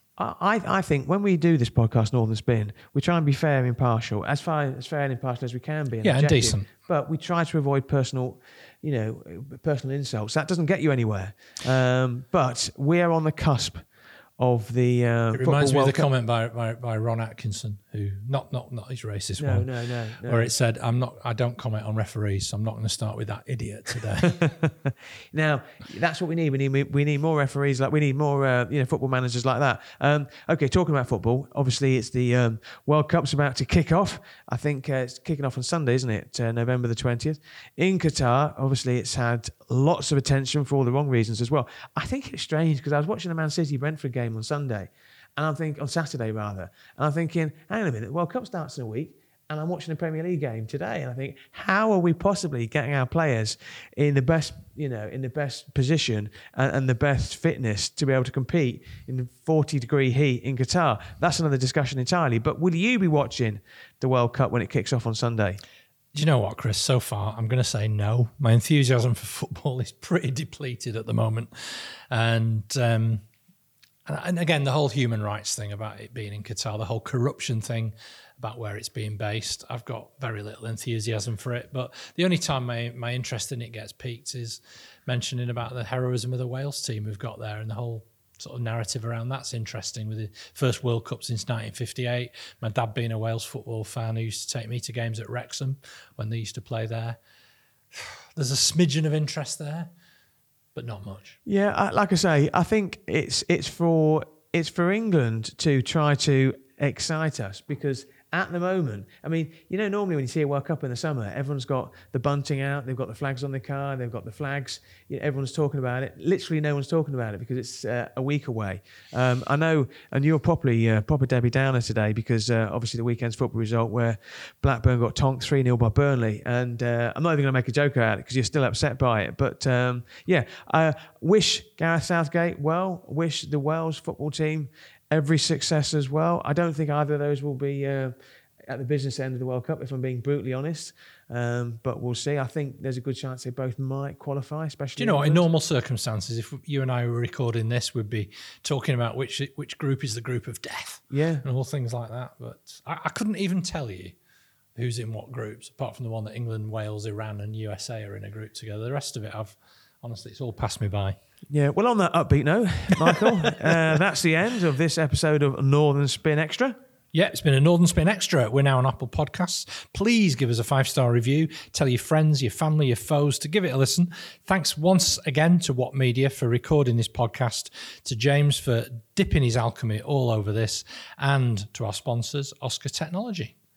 I, I think when we do this podcast, Northern Spin, we try and be fair and impartial, as far as fair and impartial as we can be. And yeah, and decent. But we try to avoid personal, you know, personal insults. That doesn't get you anywhere. Um, but we're on the cusp of the. Uh, it reminds me World of the Cup. comment by, by, by Ron Atkinson, who not not not his racist no, one, no, no, no, where it said, "I'm not, I don't comment on referees, so I'm not going to start with that idiot today." now that's what we need. We need we need more referees. Like we need more, uh, you know, football managers like that. Um, okay, talking about football, obviously it's the um, World Cup's about to kick off. I think uh, it's kicking off on Sunday, isn't it? Uh, November the twentieth in Qatar. Obviously, it's had lots of attention for all the wrong reasons as well. I think it's strange because I was watching the Man City Brentford game game on Sunday, and I'm thinking on Saturday rather, and I'm thinking, hang on a minute, World Cup starts in a week, and I'm watching a Premier League game today, and I think, how are we possibly getting our players in the best, you know, in the best position and, and the best fitness to be able to compete in 40 degree heat in Qatar? That's another discussion entirely. But will you be watching the World Cup when it kicks off on Sunday? Do you know what, Chris? So far, I'm going to say no. My enthusiasm for football is pretty depleted at the moment, and um, and again, the whole human rights thing about it being in Qatar, the whole corruption thing about where it's being based, I've got very little enthusiasm for it. But the only time my, my interest in it gets piqued is mentioning about the heroism of the Wales team we've got there and the whole sort of narrative around that's interesting with the first World Cup since 1958. My dad being a Wales football fan who used to take me to games at Wrexham when they used to play there. There's a smidgen of interest there but not much. Yeah, like I say, I think it's it's for it's for England to try to excite us because at the moment, I mean, you know, normally when you see a World Cup in the summer, everyone's got the bunting out, they've got the flags on the car, they've got the flags. You know, everyone's talking about it. Literally, no one's talking about it because it's uh, a week away. Um, I know, and you're properly uh, proper Debbie Downer today because uh, obviously the weekend's football result where Blackburn got tonked three 0 by Burnley, and uh, I'm not even going to make a joke out of it because you're still upset by it. But um, yeah, I wish Gareth Southgate well. Wish the Wales football team every success as well. I don't think either of those will be uh, at the business end of the World Cup, if I'm being brutally honest. Um, but we'll see. I think there's a good chance they both might qualify, especially. Do you know, in normal circumstances, if you and I were recording this, we'd be talking about which which group is the group of death, yeah, and all things like that. But I, I couldn't even tell you who's in what groups, apart from the one that England, Wales, Iran, and USA are in a group together. The rest of it, I've honestly, it's all passed me by. Yeah, well, on that upbeat note, Michael, uh, that's the end of this episode of Northern Spin Extra. Yeah, it's been a Northern Spin Extra. We're now on Apple Podcasts. Please give us a five star review. Tell your friends, your family, your foes to give it a listen. Thanks once again to What Media for recording this podcast, to James for dipping his alchemy all over this, and to our sponsors, Oscar Technology.